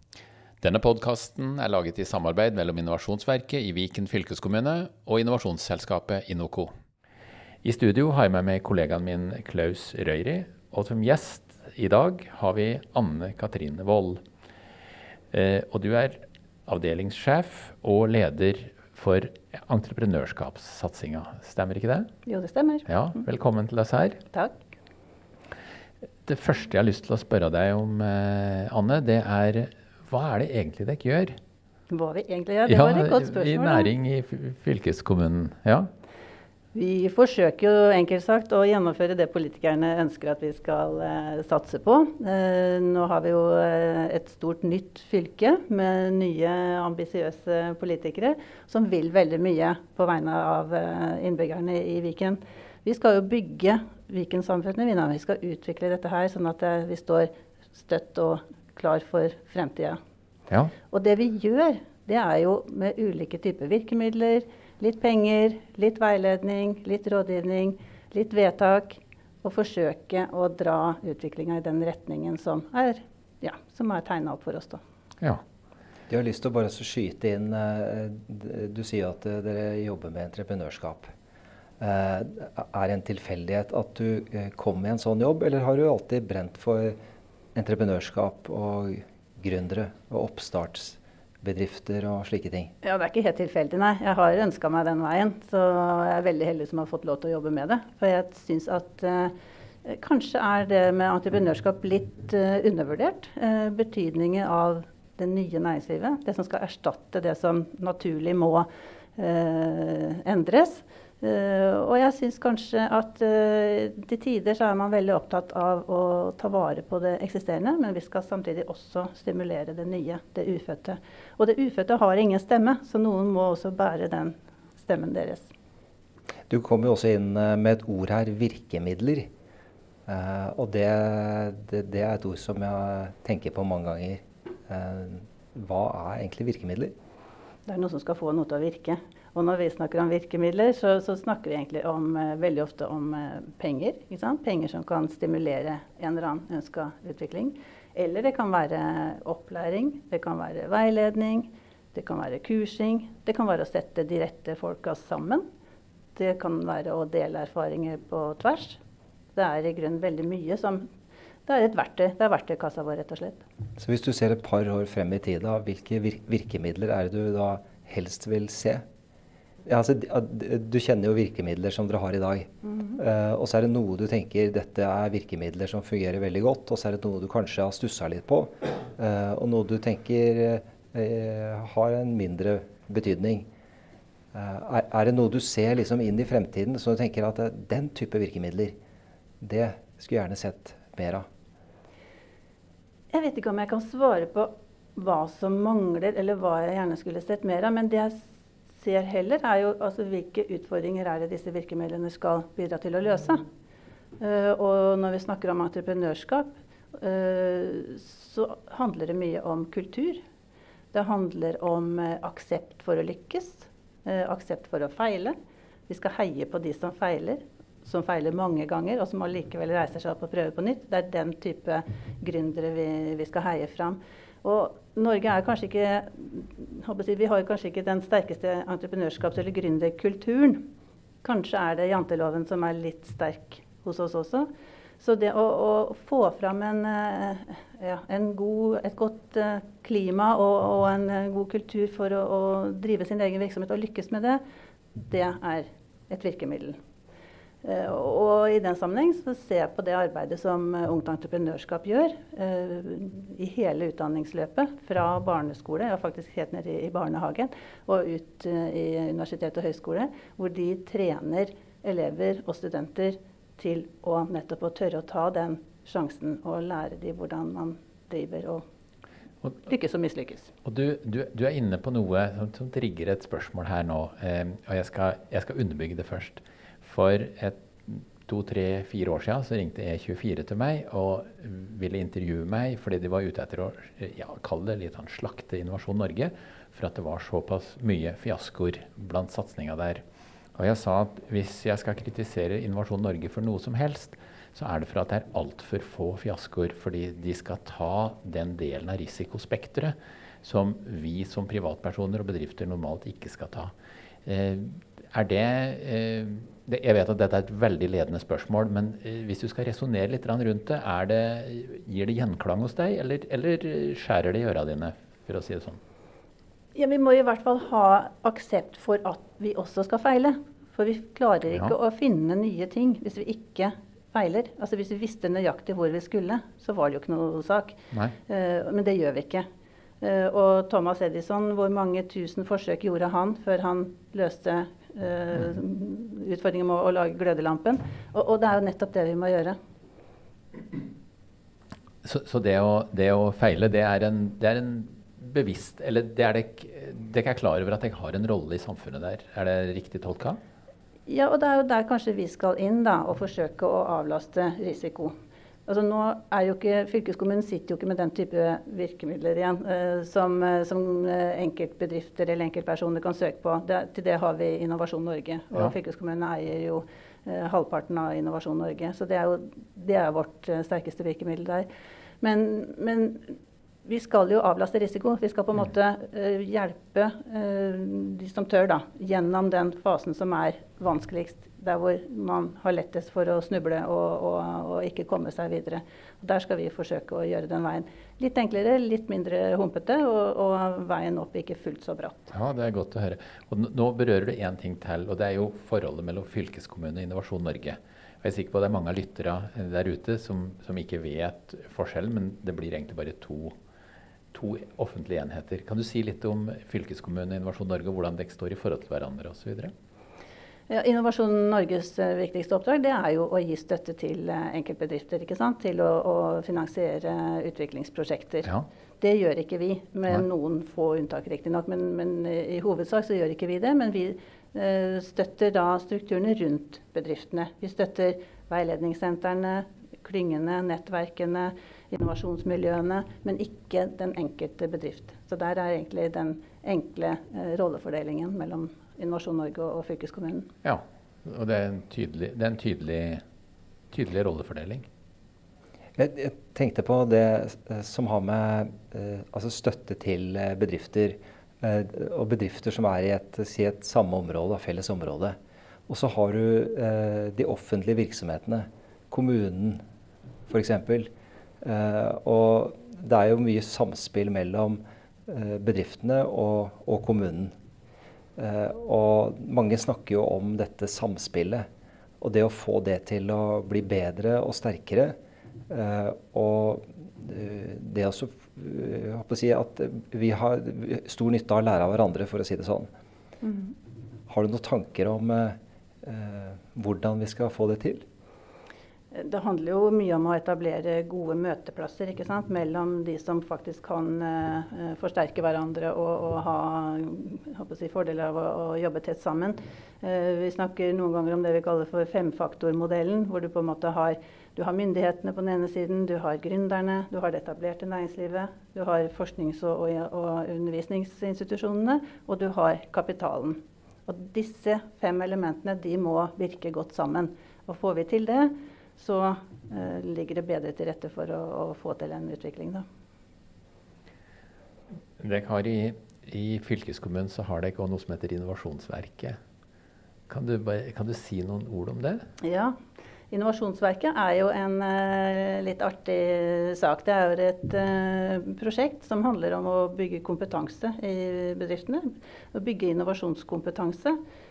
Denne podkasten er laget i samarbeid mellom Innovasjonsverket i Viken fylkeskommune og innovasjonsselskapet Inoco. I studio har jeg med meg kollegaen min Klaus Røyri, og som gjest i dag har vi Anne Katrine Wold. Eh, og du er avdelingssjef og leder for entreprenørskapssatsinga. Stemmer ikke det? Jo, det stemmer. Ja, Velkommen til oss her. Takk. Det første jeg har lyst til å spørre deg om, eh, Anne, det er hva er det egentlig dere gjør? Hva vi egentlig gjør, det var et godt spørsmål. I næring i fylkeskommunen. Ja. Vi forsøker jo enkelt sagt å gjennomføre det politikerne ønsker at vi skal eh, satse på. Eh, nå har vi jo eh, et stort nytt fylke med nye ambisiøse politikere som vil veldig mye på vegne av eh, innbyggerne i Viken. Vi skal jo bygge Viken-samfunnet. Vi, vi skal utvikle dette her sånn at eh, vi står støtt og klar for fremtida. ja. Og det vi gjør, det er jo med ulike typer virkemidler. Litt penger, litt veiledning, litt rådgivning, litt vedtak. Og forsøke å dra utviklinga i den retningen som er, ja, som er tegna opp for oss. da. ja. Jeg har lyst til å bare skyte inn eh, Du sier at eh, dere jobber med entreprenørskap. Eh, Er en tilfeldighet at du eh, kom i en sånn jobb, eller har du alltid brent for entreprenørskap og gründere og oppstartsbedrifter og slike ting? Ja, Det er ikke helt tilfeldig, nei. Jeg har ønska meg den veien. Så jeg er veldig heldig som har fått lov til å jobbe med det. For jeg syns at eh, kanskje er det med entreprenørskap litt eh, undervurdert. Eh, betydningen av det nye næringslivet. Det som skal erstatte det som naturlig må eh, endres. Eh, og jeg syns kanskje at uh, til tider så er man veldig opptatt av å ta vare på det eksisterende, men vi skal samtidig også stimulere det nye, det ufødte. Og det ufødte har ingen stemme, så noen må også bære den stemmen deres. Du kom jo også inn eh, med et ord her, virkemidler. Uh, og det, det, det er et ord som jeg tenker på mange ganger. Hva er egentlig virkemidler? Det er noe som skal få noe til å virke. Og når vi snakker om virkemidler, så, så snakker vi egentlig om, eh, veldig ofte om eh, penger. Penger som kan stimulere en eller annen ønska utvikling. Eller det kan være opplæring, det kan være veiledning, det kan være kursing. Det kan være å sette de rette folka sammen. Det kan være å dele erfaringer på tvers. Det er i grunnen veldig mye som Det er et verktøy. Det er verktøykassa vår, rett og slett. Så hvis du ser et par år frem i tida, hvilke vir virkemidler er det du da helst vil se? Ja, altså, du kjenner jo virkemidler som dere har i dag. Eh, og så er det noe du tenker dette er virkemidler som fungerer veldig godt, og så er det noe du kanskje har stussa litt på, uh, og noe du tenker uh, har en mindre betydning. Er, er det noe du ser liksom inn i fremtiden så du tenker at den type virkemidler, det skulle jeg gjerne sett mer av? Jeg vet ikke om jeg kan svare på hva som mangler, eller hva jeg gjerne skulle sett mer av. Men det jeg ser heller, er jo altså, hvilke utfordringer er det disse virkemidlene skal bidra til å løse. Uh, og når vi snakker om entreprenørskap, uh, så handler det mye om kultur. Det handler om uh, aksept for å lykkes, aksept for å feile. Vi skal heie på de som feiler, som feiler mange ganger, og som allikevel reiser seg opp og prøver på nytt. Det er den type gründere vi, vi skal heie fram. Og Norge er kanskje ikke si, Vi har kanskje ikke den sterkeste entreprenørskaps- eller gründerkulturen. Kanskje er det janteloven som er litt sterk hos oss også. Så det å, å få fram en, eh, ja, en god, et godt eh, klima og, og en eh, god kultur for å, å drive sin egen virksomhet og lykkes med det, det er et virkemiddel. Eh, og i den sammenheng så ser jeg på det arbeidet som eh, Ungt Entreprenørskap gjør eh, i hele utdanningsløpet. Fra barneskole, ja faktisk helt ned i, barnehagen, og ut i universitet og høyskole. Hvor de trener elever og studenter til å nettopp å tørre å ta den sjansen og lære dem hvordan man driver og Og, lykkes og mislykkes. og du, du, du er inne på noe som, som trigger et spørsmål her nå. Eh, og jeg skal, jeg skal underbygge det først. For to, tre, fire år siden så ringte E24 til meg og ville intervjue meg fordi de var ute etter å ja, kalle det litt sånn slakte Innovasjon Norge for at det var såpass mye fiaskoer blant satsinga der. Og jeg sa at hvis jeg skal kritisere Innovasjon Norge for noe som helst, så er det for at det er altfor få fiaskoer. Fordi de skal ta den delen av risikospekteret som vi som privatpersoner og bedrifter normalt ikke skal ta. Eh, er det, eh, Jeg vet at dette er et veldig ledende spørsmål, men eh, hvis du skal resonnere litt rundt det, det, gir det gjenklang hos deg, eller, eller skjærer det i øra dine, for å si det sånn? Ja, Vi må i hvert fall ha aksept for at vi også skal feile. For vi klarer ikke ja. å finne nye ting hvis vi ikke feiler. Altså Hvis vi visste nøyaktig hvor vi skulle, så var det jo ikke noe sak. Uh, men det gjør vi ikke. Uh, og Thomas Edison, hvor mange tusen forsøk gjorde han før han løste utfordringen med å, å lage glødelampen? Og, og, det er jo nettopp det vi må gjøre. Så, så det, å, det, å, feile, det er en, det er en bevisst Eller det er klar over at jeg har en rolle i samfunnet der. Er det riktig tolka? Ja, og det er jo der kanskje vi skal inn da, og forsøke å avlaste risiko. Altså nå er jo ikke, Fylkeskommunen sitter jo ikke med den type virkemidler igjen eh, som, eh, som, eh, enkeltbedrifter eller enkeltpersoner kan søke på. Det, til det har vi Innovasjon Norge. Og ja. fylkeskommunen eier jo eh, halvparten av Innovasjon Norge. Så det er jo det er vårt eh, sterkeste virkemiddel der. Men, men vi skal jo avlaste risiko. Vi skal på en mm. måte uh, hjelpe uh, de som tør da, gjennom den fasen som er vanskeligst. Der hvor man har lettest for å snuble og, og, og ikke komme seg videre. Og der skal vi forsøke å gjøre den veien litt enklere, litt mindre humpete, og, og veien opp ikke fullt så bratt. Ja, Det er godt å høre. Og nå berører du én ting til, og det er jo forholdet mellom fylkeskommune og Innovasjon Norge. Jeg er sikker på at det er mange av lyttere der ute som, som ikke vet forskjellen, men det blir egentlig bare to to offentlige enheter. Kan du si litt om fylkeskommunen og Innovasjon Norge, og hvordan dere står i forhold til hverandre osv.? Ja, Innovasjon Norges uh, viktigste oppdrag det er jo å gi støtte til uh, enkeltbedrifter. ikke sant? Til å, å finansiere utviklingsprosjekter. Ja. Det gjør ikke vi, med Nei. noen få unntak riktignok. Men, men uh, i hovedsak så gjør ikke vi det. Men vi støtter da strukturene rundt bedriftene. Vi støtter veiledningssentrene, klyngene, nettverkene innovasjonsmiljøene, men ikke den enkelte bedrift. Så der er egentlig den enkle eh, rollefordelingen mellom Innovasjon Norge og, og fylkeskommunen. Ja, og det er en tydelig, er en tydelig, tydelig rollefordeling. Jeg, jeg, tenkte på det eh, som har med eh, altså støtte til bedrifter. Eh, og bedrifter som er i et, si et samme område, felles område. Og så har du eh, de offentlige virksomhetene. Kommunen, f.eks. Eh, og det er jo mye samspill mellom eh, bedriftene og, og kommunen. Eh, og mange snakker jo om dette samspillet. Og det å få det til å bli bedre og sterkere. og det også jeg håper å si at vi har stor nytte av å lære av hverandre, for å si det sånn. Mm. Har du noen tanker om eh, hvordan vi skal få det til? Det handler jo mye om å etablere gode møteplasser ikke sant? mellom de som faktisk kan uh, forsterke hverandre og, og ha si, fordeler av å, å, jobbe tett sammen. Uh, vi snakker noen ganger om det vi kaller for femfaktormodellen, hvor du på en måte har, har myndighetene på den ene siden, du har gründerne, du har det etablerte næringslivet, du har forsknings- og, og, og undervisningsinstitusjonene, og du har kapitalen. Og disse fem elementene de må virke godt sammen. Og får vi til det, så eh, ligger det bedre til rette for å, å få til en utvikling. Da. Dere har i, i, fylkeskommunen så har dere noe som heter Innovasjonsverket. Kan du, kan du, si noen ord om det? Ja. Innovasjonsverket er jo en uh, litt artig sak. Det er jo et uh, prosjekt som handler om å bygge kompetanse i bedriftene. Å bygge innovasjonskompetanse.